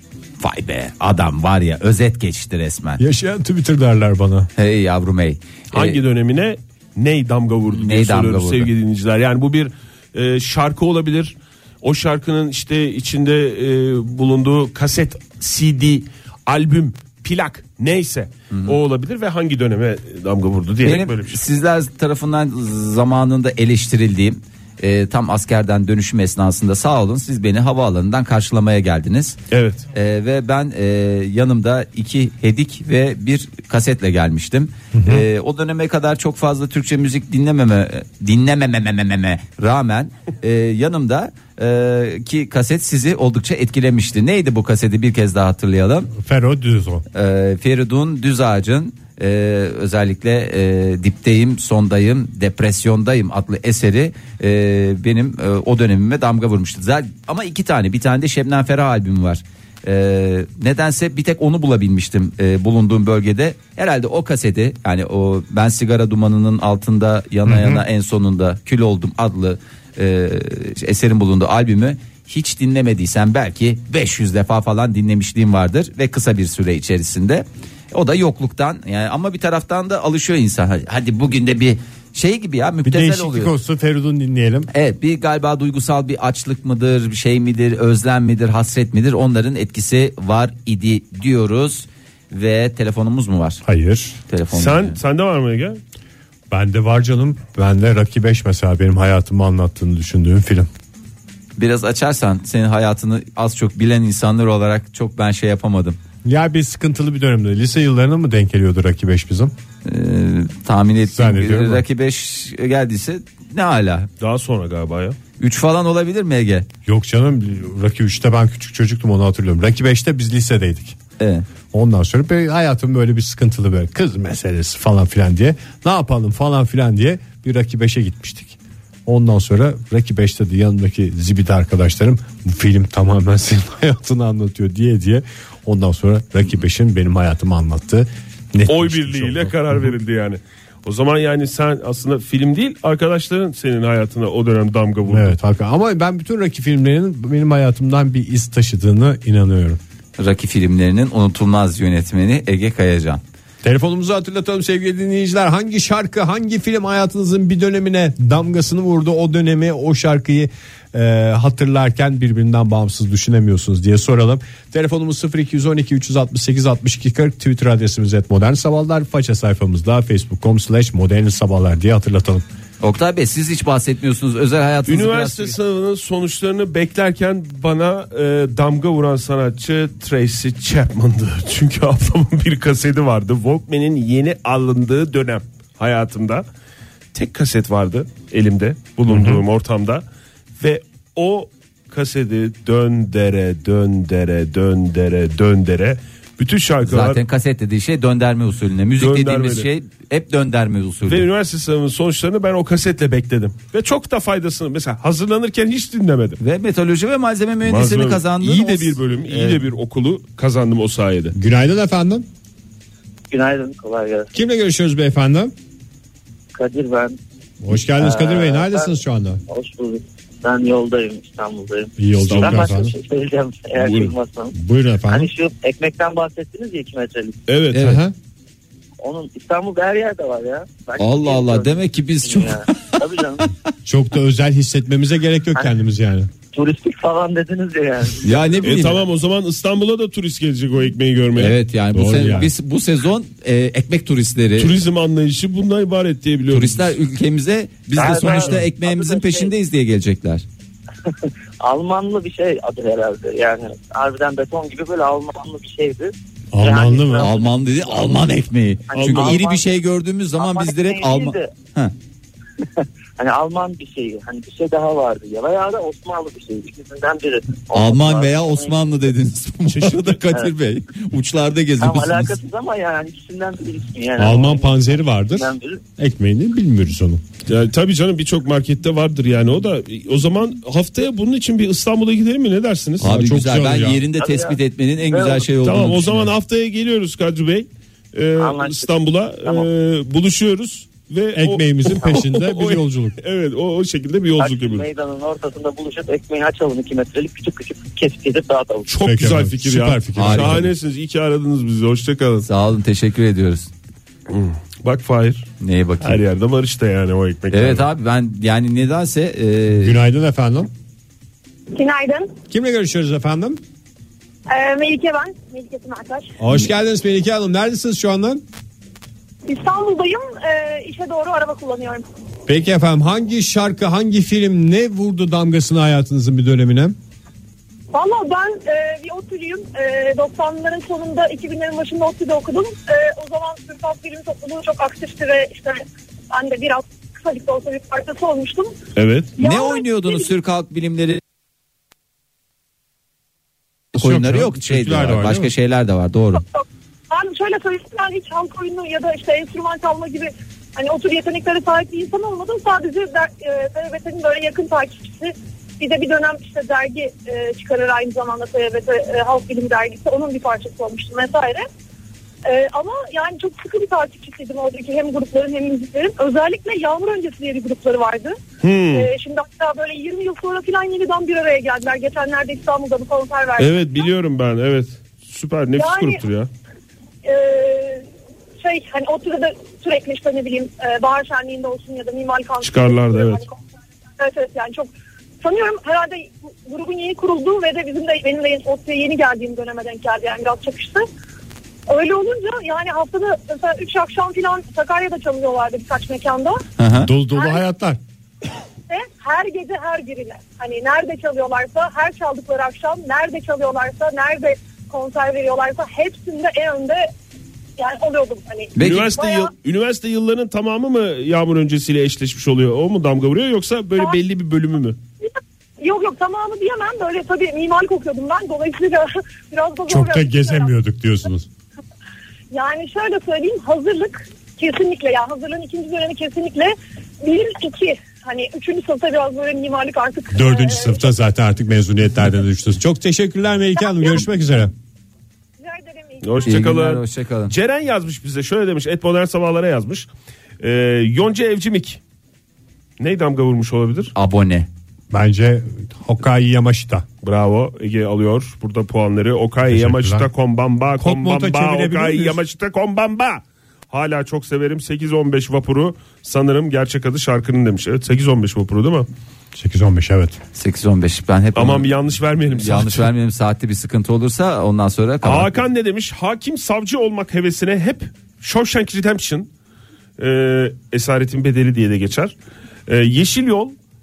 Vay be adam var ya özet geçti resmen. Yaşayan Twitter derler bana. Hey yavrum hey. Hangi Ee, dönemine ney damga vurdu diye Ney damga soruyoruz vurdu? sevgili dinleyiciler. Yani bu bir e, şarkı olabilir. O şarkının işte içinde e, bulunduğu kaset, CD, albüm, plak neyse o olabilir ve hangi döneme damga vurdu diyerek Benim böyle bir şey. sizler tarafından zamanında eleştirildiğim e, tam askerden dönüşüm esnasında sağ olun siz beni havaalanından karşılamaya geldiniz. Evet. E, ve ben e, yanımda iki hedik ve bir kasetle gelmiştim. E, o döneme kadar çok fazla Türkçe müzik dinlememe dinlememememe rağmen e, yanımda e, ki kaset sizi oldukça etkilemişti. Neydi bu kaseti bir kez daha hatırlayalım. Fero Düzo. Ee, Feridun Düzağaç'ın e, özellikle e, dipteyim, sondayım, depresyondayım adlı eseri e, benim e, o dönemime damga vurmuştu. Zaten, ama iki tane, bir tane de Şebnem Ferah albümü var. E, nedense bir tek onu bulabilmiştim e, bulunduğum bölgede. Herhalde o kaseti yani o ben sigara dumanının altında yana yana en sonunda kül oldum adlı e, eserin bulunduğu albümü hiç dinlemediysen belki 500 defa falan dinlemişliğim vardır ve kısa bir süre içerisinde o da yokluktan yani ama bir taraftan da alışıyor insan hadi, hadi bugün de bir şey gibi ya Bir müptezel değişiklik oluyor. olsun Feridun dinleyelim. Evet bir galiba duygusal bir açlık mıdır bir şey midir özlem midir hasret midir onların etkisi var idi diyoruz ve telefonumuz mu var? Hayır. Telefon Sen sende var mı Ege? Bende var canım. Bende Rocky 5 mesela benim hayatımı anlattığını düşündüğüm film. biraz açarsan senin hayatını az çok bilen insanlar olarak çok ben şey yapamadım. Ya bir sıkıntılı bir dönemde. Lise yıllarına mı denk geliyordu Rocky 5 bizim? Ee, tahmin ettiğim Zannediyorum gibi ama. Rocky 5 geldiyse ne hala Daha sonra galiba ya. 3 falan olabilir mi Ege? Yok canım Rocky 3'te ben küçük çocuktum onu hatırlıyorum. Rocky 5'te biz lisedeydik. Evet. Ondan sonra bir hayatım böyle bir sıkıntılı böyle kız meselesi falan filan diye ne yapalım falan filan diye bir Rocky 5'e gitmiştik. Ondan sonra Rocky 5'te de yanındaki zibidi arkadaşlarım bu film tamamen senin hayatını anlatıyor diye diye ondan sonra Rocky 5'in benim hayatımı anlattığı Oy netleşmiş birliğiyle oldu. karar verildi yani. O zaman yani sen aslında film değil arkadaşların senin hayatına o dönem damga vurdu. Evet hakikaten. ama ben bütün Rocky filmlerinin benim hayatımdan bir iz taşıdığını inanıyorum. Rocky filmlerinin unutulmaz yönetmeni Ege Kayacan. Telefonumuzu hatırlatalım sevgili dinleyiciler. Hangi şarkı, hangi film hayatınızın bir dönemine damgasını vurdu? O dönemi, o şarkıyı e, hatırlarken birbirinden bağımsız düşünemiyorsunuz diye soralım. Telefonumuz 0212 368 62 40. Twitter adresimiz et modern sabahlar. Faça sayfamızda facebook.com slash modern sabahlar diye hatırlatalım. Oktay Bey siz hiç bahsetmiyorsunuz özel hayatınızı Üniversite biraz... sınavının sonuçlarını beklerken bana e, damga vuran sanatçı Tracy Chapman'dı. Çünkü ablamın bir kaseti vardı. Walkman'in yeni alındığı dönem hayatımda. Tek kaset vardı elimde bulunduğum ortamda. Ve o kaseti döndere döndere döndere döndere bütün şarkılar Zaten kaset dediği şey dönderme usulüne. Müzik dediğimiz Döndermeli. şey hep dönderme usulü. Ve üniversite sınavının sonuçlarını ben o kasetle bekledim. Ve çok da faydasını mesela hazırlanırken hiç dinlemedim. Ve meteoroloji ve malzeme mühendisliğini Malzeme- kazandın. İyi O- de bir bölüm, iyi de bir okulu kazandım o sayede. Günaydın efendim. Günaydın kolay gelsin. Kimle görüşüyoruz beyefendi? Kadir ben. Hoş geldiniz Kadir Bey. Ee, Neredesiniz ben- şu anda? Hoş bulduk. Ben yoldayım İstanbul'dayım. İyi yolculuklar Ben başka bir efendim. şey söyleyeceğim eğer Buyurun. kızmazsanız. Buyurun efendim. Hani şu ekmekten bahsettiniz ya 2 metrelik. Evet. E, Evet. Aha. Onun İstanbul'da her yerde var ya. Ben Allah Allah bilmiyorum. demek ki biz çok Ya. Tabii canım. Çok da özel hissetmemize gerek Hani- yok kendimiz yani. Turistik falan dediniz ya yani. ya ne E bileyim. tamam o zaman İstanbul'a da turist gelecek o ekmeği görmeye. Evet yani bu Doğru se- yani. biz bu sezon e, ekmek turistleri Turizm anlayışı bundan ibaret diye biliyorum. turistler ülkemize biz de Galiba- sonuçta ekmeğimizin Adı da şey- peşindeyiz diye gelecekler. Almanlı bir şey adı herhalde. Yani harbiden beton gibi böyle Almanlı bir şeydi. Almanlı Yani- mı? Alman dedi Alman ekmeği. Hani Çünkü Alman- iri bir şey gördüğümüz zaman Alman biz direkt ekmeği Alman değildi. Ha. hani Alman bir şeyi. Hani bir şey daha vardı. Ya veya da Osmanlı bir şey. İkisinden biri. Alman veya Osmanlı- şey. Osmanlı dediniz. Bu arada Kadir Bey uçlarda Tam geziyorsunuz. alakasız ama yani ikisinden biri ismi yani. Alman panzeri vardır. İkisinden biri. Ekmeğini bilmiyoruz onu. Ya, tabii canım birçok markette vardır yani o da. O zaman haftaya bunun için bir İstanbul'a gidelim mi ne dersiniz? Abi çok güzel güzel ben olur ya. yerinde Tabii tespit ya. etmenin en Güzel güzel olur. şey olduğunu Tamam o zaman düşünüyorum. haftaya geliyoruz Kadri Bey. Ee, Anlaştık. İstanbul'a e, Tamam. buluşuyoruz ve o- Ekmeğimizin peşinde bir yolculuk. Evet o, o şekilde bir yolculuk Taksim yapıyoruz. meydanın ortasında buluşup ekmeği açalım 2 metrelik küçük küçük kesip gidip dağıtalım. Çok Peki güzel efendim, fikir süper ya. fikir. Harika. Şahanesiniz. İyi ki aradınız bizi. Hoşçakalın. Sağ olun teşekkür ediyoruz. Bak Fahir. Neye bakayım? Her yerde var işte yani o ekmek. Evet abi ben yani nedense e, Günaydın efendim. Günaydın. Kimle görüşüyoruz efendim? Ee, Melike ben. Melike Tınartaş. Hoş geldiniz Melike Hanım. Neredesiniz şu anda? İstanbul'dayım. Ee, işe doğru araba kullanıyorum. Peki efendim hangi şarkı, hangi film ne vurdu damgasını hayatınızın bir dönemine? Valla ben e, bir otülüyüm. E, 90'ların sonunda 2000'lerin başında otülde okudum. E, o zaman Türk bilim topluluğu çok aktifti ve işte ben de biraz kısacık da olsa bir parçası olmuştum. Evet. ne Ya, oynuyordunuz işte- Türk Halk Bilimleri oyunları ya, yok, şey de türküler de var, var, değil başka mi? şeyler de var doğru. Ben şöyle söyleyeyim ben hiç halk oyunu ya da işte enstrüman çalma gibi hani o tür yeteneklere sahip bir insan olmadım. Sadece der, e, TRT'nin böyle yakın takipçisi. Bir de bir dönem işte dergi e, çıkarır aynı zamanda TRT e, Halk Bilim Dergisi. Onun bir parçası olmuştum vesaire. E, ama yani çok sıkı bir takipçisiydim oradaki hem grupların hem müziklerin. Özellikle Yağmur Öncesi diye bir grupları vardı. E, şimdi hatta böyle 20 yıl sonra filan yeniden bir araya geldiler. Geçenlerde İstanbul'da bir konser verdiler. Evet biliyorum ben. Evet. Süper nefis Yani- gruptur ya. Ee, şey hani o sırada sürekli işte ne bileyim e, bahar şenliğinde olsun ya da mimar kanunu. Çıkarlardı, evet. Evet evet yani çok sanıyorum herhalde grubun yeni kurulduğu ve de bizim de benim de OTTÜ'ye yeni geldiğim döneme denk geldi yani biraz çakıştı. Öyle olunca yani haftada mesela 3 akşam falan Sakarya'da çalıyorlardı birkaç mekanda. Aha. Dolu dolu Her- hayatlar. Ve her gece her birine hani nerede çalıyorlarsa her çaldıkları akşam nerede çalıyorlarsa nerede konser veriyorlarsa hepsinde en önde yani oluyordum hani. Peki. üniversite Bayağı- yıl- üniversite yıllarının tamamı mı yağmur öncesiyle eşleşmiş oluyor? O mu damga vuruyor yoksa böyle Tamam. belli bir bölümü mü? Yok yok tamamı diyemem böyle tabii mimarlık okuyordum ben dolayısıyla biraz da zor Çok da yaptım. gezemiyorduk diyorsunuz. Yani şöyle söyleyeyim hazırlık kesinlikle ya hazırlığın ikinci dönemi kesinlikle bir iki hani üçüncü sınıfta biraz böyle mimarlık artık. Dördüncü e, sınıfta zaten artık mezuniyetlerden düştünüz. Çok teşekkürler Melike Hanım. Görüşmek üzere. rica ederim, iyi İyi günler, Hoşçakalın. hoşçakalın. Ceren yazmış bize şöyle demiş et modern sabahlara yazmış. Ee, Yonca Evcimik. Ne damga vurmuş olabilir? Abone. Bence Hokkaido Yamashita. Bravo Ege alıyor burada puanları. Okay Teşekkürler. Yamashita Kombamba Kopmota Kombamba çevirebilir Okay miyiz? Yamashita Kombamba. Hala çok severim 8-15 vapuru sanırım gerçek adı şarkının demiş. Evet 8-15 vapuru değil mi? 8-15 evet. 8-15 ben hep Aman onu- yanlış vermeyelim. yanlış saati. vermeyelim saatte bir sıkıntı olursa ondan sonra kalan. Hakan ne demiş? Hakim savcı olmak hevesine hep Shawshank Redemption e, esaretin bedeli diye de geçer. E, Yeşil Yol